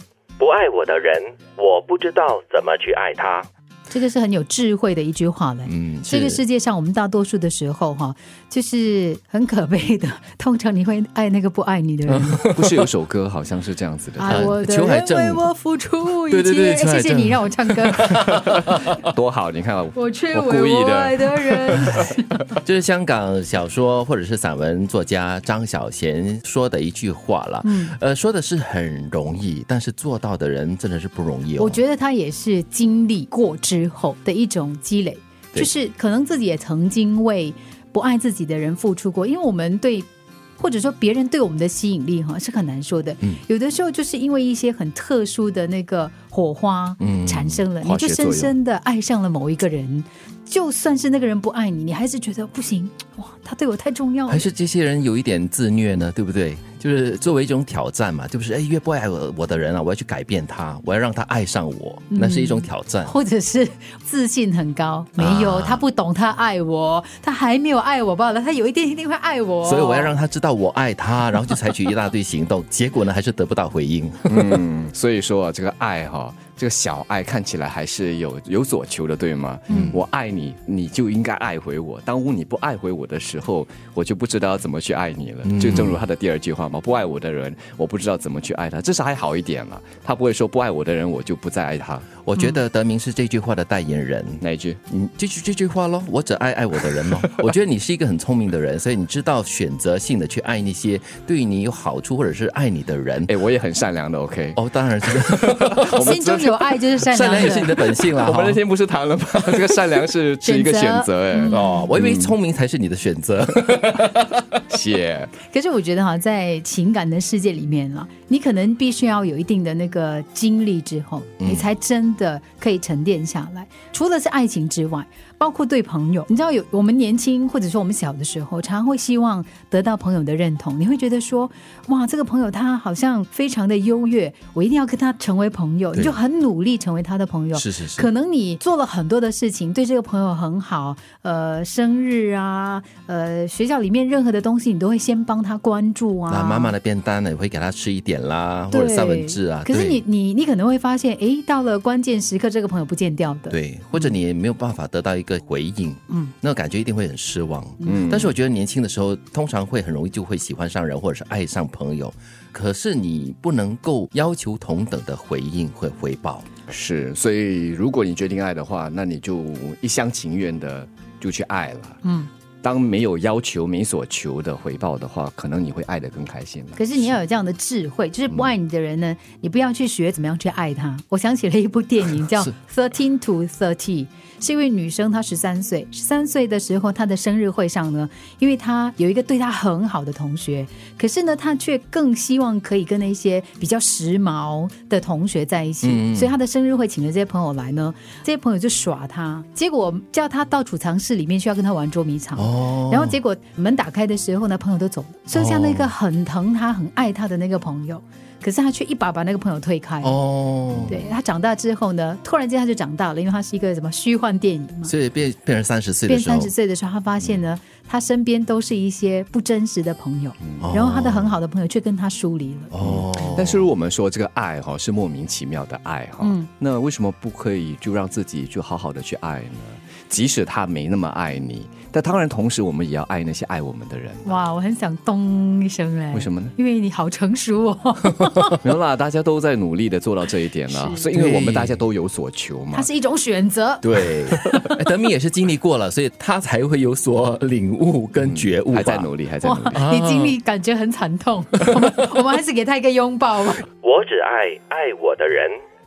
不爱我的人，我不知道怎么去爱他。这个是很有智慧的一句话嘞。嗯，这个是世界上，我们大多数的时候哈，就是很可悲的，通常你会爱那个不爱你的人。 不是有首歌好像是这样子的？爱啊我的邱海人正为我付出一切，对对对邱海谢谢正你让我唱歌，多好，你看我却 我故为意我的爱的人。啊这是香港小说或者是散文作家张小娴说的一句话了。嗯呃，说的是很容易，但是做到的人真的是不容易哦。我觉得他也是经历过之后的一种积累，对就是可能自己也曾经为不爱自己的人付出过，因为我们对。或者说别人对我们的吸引力哈是很难说的，嗯有的时候就是因为一些很特殊的那个火花嗯产生了，你化就学作深用深的爱上了某一个人，就算是那个人不爱你，你还是觉得不行，哇，他对我太重要了还，是这些人有一点自虐呢，对不对？就是作为一种挑战嘛，就是哎，越不爱我我的人啊，我要去改变他，我要让他爱上我，嗯那是一种挑战。或者是 自信很高，没有、啊他不懂他爱我，他还没有爱我罢了，他有一天一定会爱我，所以我要让他知道我爱他，然后就采取一大堆 行动，结果呢还是得不到回应。所以说啊，这个爱哈、这个小爱看起来还是有有所求的，对吗？嗯，我爱你，你就应该爱回我。当你不爱回我的时候，我就不知道怎么去爱你了。就正如他的第二句话嘛，不爱我的人，我不知道怎么去爱他。至少还好一点了，他不会说不爱我的人，我就不再爱他。我觉得德明是这句话的代言人。哪一句？嗯，这句这句话咯，我只爱爱我的人 咯。我觉得你是一个很聪明的人，所以你知道选择性的去爱那些对你有好处或者是爱你的人。哎，我也很善良的，OK。哦，当然是心中有爱就是善 善良良也是你的。的本性 啦。我们哈那天不是谈了吗？这个善良是是一个选择，哎，哦，我以为聪明才是你的选择。谢。可是我觉得哈，在情感的世界里面啊，你可能必须要有一定的那个经历之后，你才真的可以沉淀下来。除了是爱情之外，包括对朋友，你知道有我们年轻或者说我们小的时候，常常会希望得到朋友的认同，你会觉得说，哇，这个朋友他好像非常的优越，我一定要跟他成为朋友，对你就很努力成为他的朋友。是是是可能你做了很多的事情，对这个朋友很好，呃，生日啊，呃，学校里面任何的东西，你都会先帮他关注啊。那妈妈的便当呢，也会给他吃一点啦，或对者三文治啊。可是对你你你可能会发现，诶，到了关键时刻，这个朋友不见掉的。，对，或者你也没有办法得到一个回应，嗯嗯，那种感觉一定会很失望，嗯。但是我觉得年轻的时候，通常会很容易就会喜欢上人，或者是爱上朋友。可是你不能够要求同等的回应和回报，是，所以如果你决定爱的话，那你就一厢情愿的就去爱了。嗯。当没有要求、没所求的回报的话，可能你会爱得更开心了。可是你要有这样的智慧，就是不爱你的人呢，你不要去学怎么样去爱他。我想起了一部电影叫《Thirteen to Thirty》，是一位女生，她十三岁，十三岁的时候，她的生日会上呢，因为她有一个对她很好的同学，可是呢，她却更希望可以跟那些比较时髦的同学在一起，所以她的生日会请了这些朋友来呢，这些朋友就耍她，结果叫她到储藏室里面去要跟她玩捉迷藏。哦然后结果门打开的时候呢，朋友都走了，剩下那个很疼他、很爱他的那个朋友，可是他却一把把那个朋友推开。哦，对他长大之后呢，突然间他就长大了，因为他是一个什么虚幻电影嘛。所以变变成三十岁的变时候三十，岁的时候，他发现呢，他身边都是一些不真实的朋友，然后他的很好的朋友却跟他疏离了。 哦，但是如果我们说这个爱哈是莫名其妙的爱哈，嗯那为什么不可以就让自己就好好的去爱呢？即使他没那么爱你，但当然同时我们也要爱那些爱我们 的人。哇，我很想咚一声哎，为什么呢？因为你好成熟哦，没有啦，大家都在努力的做到这一点了，所以因为我们大家都有所求嘛它。是一种选 择。对，哎德明也是经历过了，所以他才会有所领悟跟 觉悟吧，还在努力，还在努哇力。，你经历感觉很惨痛，我们 我们还是给他一个拥抱吧。我只爱爱我的人，